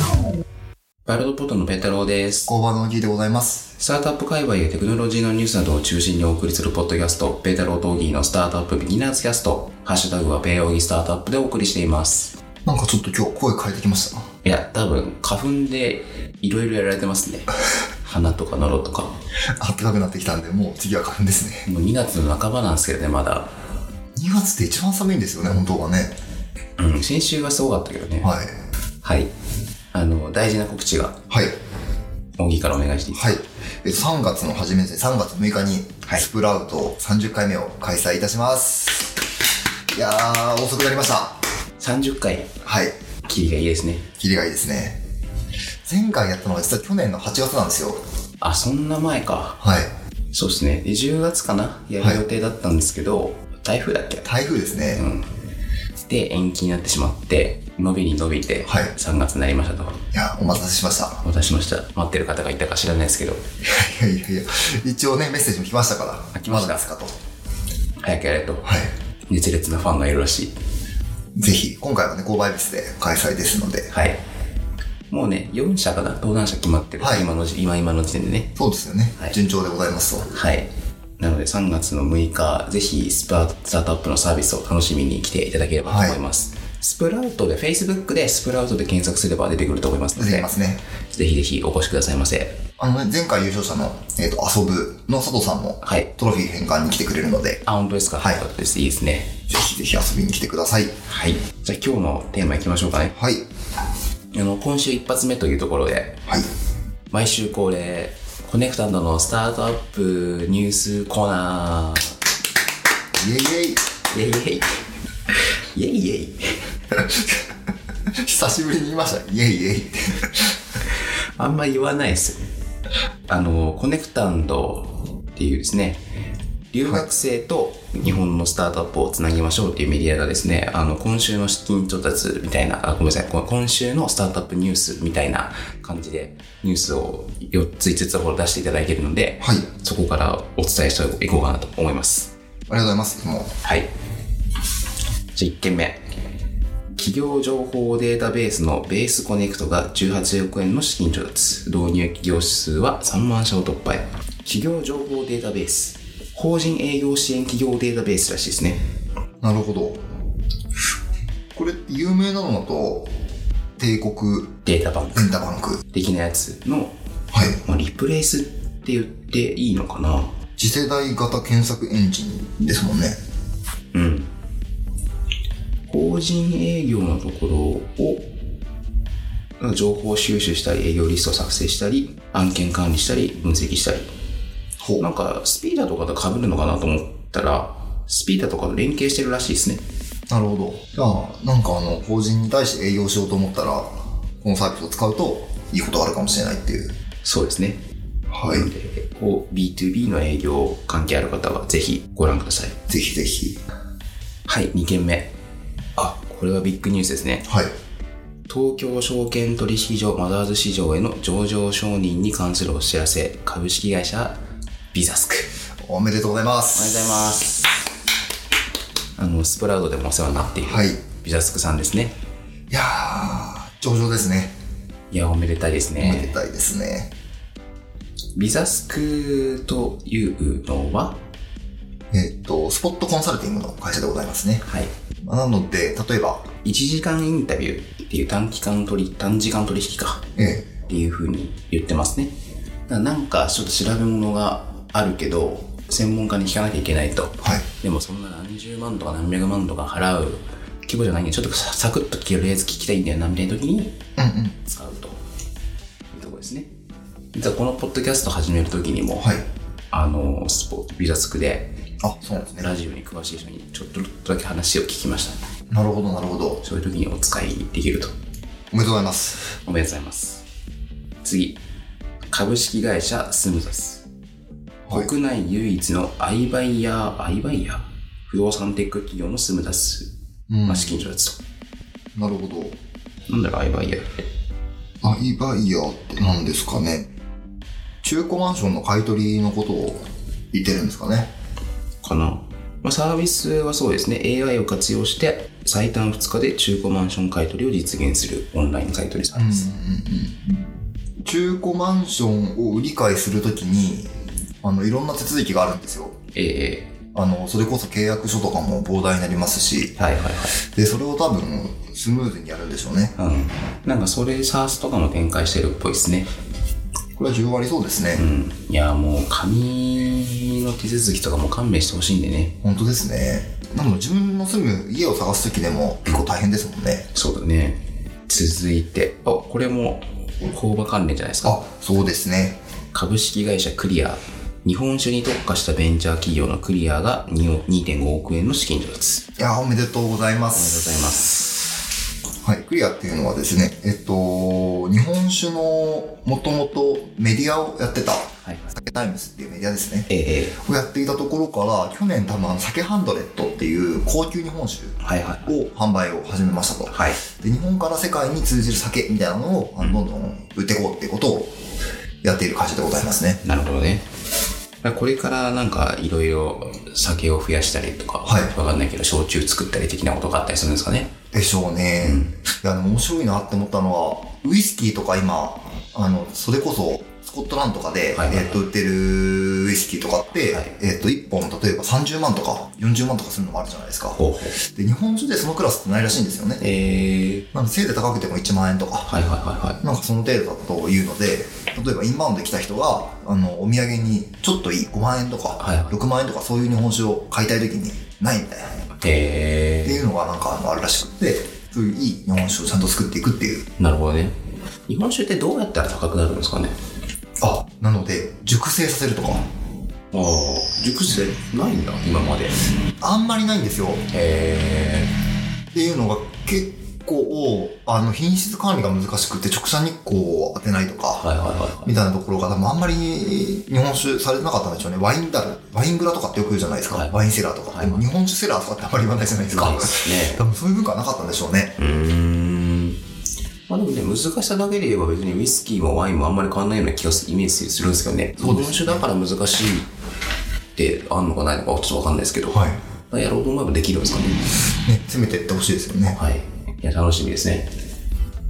ワールドポットのペータローです。工場のオギーでございますスタートアップ界隈やテクノロジーのニュースなどを中心にお送りするポッドキャスト、ペータローとオギーのスタートアップビギナーズキャスト、ハッシュタグはペーオギスタートアップでお送りしています。なんかちょっと今日声変えてきましたいや、多分、花粉でいろいろやられてますね。鼻とか喉とか。あったかくなってきたんでもう次は花粉ですねもう2月の半ばなんですけどね、まだ。 2月って一番寒いんですよね本当はねうん、先週はすごかったけどね。はいはい。あの、大事な告知が、はいオギーからお願いしていいですかはい、えっと、3月の初めですね3月6日にはいスプラウト30回目を開催いたします、い、やー遅くなりました30回、はいキリがいいですね。キリがいいですね前回やったのが実は去年の8月なんですよあ、そんな前か。はいそうですね。で10月かなやる予定だったんですけど、台風だっけ台風ですね、いで、延期になってしまって、伸びに伸びて、はい3月になりましたと。やお待たせしましたお待たせしました。待ってる方がいたか知らないですけど、いやいやいや、一応ね、メッセージも来ましたから。あ来ましただですかと。は早くやれと、熱烈なファンがいるらしい。い。ぜひ、今回はね、購買スで開催ですので。はい。もうね、4社かな登壇者決まってる。はい今の時、今今の時点でね。そうですよね。はい順調でございますと。はい。なので3月の6日、ぜひスパスタートアップのサービスを楽しみに来ていただければと思います。スプラウトで、Facebook でスプラウトで検索すれば出てくると思いますの出てきでま、すね。ぜひぜひお越しくださいませ。あのね、前回優勝者の、えっ、と、遊ぶの佐藤さんも、はいトロフィー返還に来てくれるので、あ、本当ですかはいよかったです。いいですね。ぜひぜひ遊びに来てください。はい。じゃあ今日のテーマいきましょうかね。はい。あの、今週一発目というところで、はい。毎週恒例、コネクタンドのスタートアップニュースコーナー。イェイイイェイイェイ。イェイイェイ。ェイ。久しぶりに言いました。イェイイェイ。あんま言わないですよね。あの、コネクタンドっていうですね、留学生と日本のスタートアップをつなぎましょうっていうメディアがですね、あの、今週の資金調達みたいな、あごめんなさい、こ今週のスタートアップニュースみたいな感じで、ニュースを4つ、5つほど出していただいているので、はい。そこからお伝えしていこうかなと思います。ありがとうございます。もう、はい。じゃあ1件目。企業情報データベースのベースコネクトが18億円の資金調達。導入企業数は3万社を突破へ。企業情報データベース。法人営業支援企業データベースらしいですね。なるほど。これ、有名なのだと、帝国データバンクインターバンク。的なやつの、はい。まあ、リプレイスって言っていいのかな次世代型検索エンジンですもんねうん。法人営業のところを、情報収集したり、営業リスト作成したり、案件管理したり、分析したり。ほなんか、スピーダーとかと被るのかなと思ったら、スピーダーとかと連携してるらしいですね。なるほどじゃあなんかあの法人に対して営業しようと思ったらこのサービスを使うといいことがあるかもしれないっていうそうですね。はいなのでこう B2B の営業関係ある方は、ぜひご覧ください。ぜひぜひはい、2件目。あ、これはビッグニュースですね。はい東京証券取引所マザーズ市場への上場承認に関するお知らせ株式会社ビザスクおめでとうございまおめですとうございますあのスプラウドでもお世話になっている、はいいビザスクさんですねやー上々ですねいやおめでたいですおめでねたいですね、ビザスクというのはえっとスポットコンサルティングの会社でございますねはいまあなので例えば1時間インタビューっていう短期間取り短時間取引かえっていうふうに言ってますねだからなんかちょっと調べ物があるけど専門家に聞かなきゃいけないとえはいでもそんな何十万とか何百万とか払う規模じゃないんで、ちょっとササクッととりあえず聞きたいんだよなみたいな時にうんうん使うというところですね。実はこのポッドキャスト始める時にも、はいあの、スポーツ、ビザスクで、あそうなんですねラジオに詳しい人にちょっとだけ話を聞きました、なるほどなるほどそういう時にお使いできると。おめでとうございますおめでとうございます。次。株式会社スムザス。はい国内唯一のアイバイヤー、アイバイヤー不動産テック企業のスムザス。うんまあ、資金調達と。なるほどなんだろう、アイバイヤーって。アイバイヤーって何ですかね中古マンションの買い取りのことを言ってるんですかねかな。まあ、サービスはそうですね、AI を活用して最短2日で中古マンション買取を実現するオンライン買取サービス。中古マンションを売り買いするときに、あの、いろんな手続きがあるんですよ。えあの、それこそ契約書とかも膨大になりますし、えはいはいはい。で、それを多分、スムーズにやるんでしょうね。うん。なんかそれ、サースとかも展開してるっぽいですね。これは10割そうですね。うん。いや、もう紙の手続きとかも勘弁してほしいんでね。本当ですね。なので自分の住む家を探すときでも結構大変ですもんね。そうだね。続いて、あ、これも工場関連じゃないですか。あ、そうですね。株式会社クリア日本酒に特化したベンチャー企業のクリアが2億2.5億円の資金調達いやーおめでとうござありいまがとうごす。ざいますはい、クリアっていうのはですね、えっと、日本酒のもともとメディアをやってた、はい酒タイムズっていうメディアですね。ええをやっていたところから、去年多分あの、酒ハンドレットっていう高級日本酒はいはいを販売を始めましたと。はいで、日本から世界に通じる酒みたいなのを、あのどんどん売っていこうっていうことをやっている会社でございますね。なるほどねこれからなんかいろいろ酒を増やしたりとか、はいわかんないけど焼酎作ったり的なことがあったりするんですかねでしょうね。いや、でも面白いなって思ったのは、ウイスキーとか今、あの、それこそ、スコットランドとかで、はいはいはいえっと、売ってるウイスキーとかって、はいえっと、1本、例えば30万とか40万とかするのもあるじゃないですか。ほうほうで、日本中でそのクラスってないらしいんですよね。ええなので、せいぜい高くても1万円とか、はいはいはいはいなんかその程度だというので、例えばインバウンドで来た人が、あの、お土産にちょっといい5万円とか、はいはい6万円とかそういう日本酒を買いたい時に、ないみたいな。っえていうのがなんかあのあるらしくて、そういういい日本酒をちゃんと作っていくっていう。えなるほどね日本酒ってどうやったら高くなるんですかねあ、なので、熟成させるとか、ああ熟成ないんだ今までへあんまりないんですよ。っえていうのが結構、あの、品質管理が難しくて、直射日光を当てないとか、はいはいはいはいみたいなところが、多分あんまり日本酒されてなかったんでしょうね。ワインダル、ワイングラとかってよく言うじゃないですか。はいワインセラーとか。はいでも日本酒セラーとかってあんまり言わないじゃないですないかで。すね多分そういう文化はなかったんでしょうね。うーんまあでもね難しさだけで言えば別にウイスキーもワインもあんまり変わんないような気がするイメージするんですけどねそう日で本すね酒だから難しいってあんのかないのかちょっとわかんないですけど、はいまあやろうと思えばできるんですかねね、攻めていってほしいですよね。はいいや楽しみですね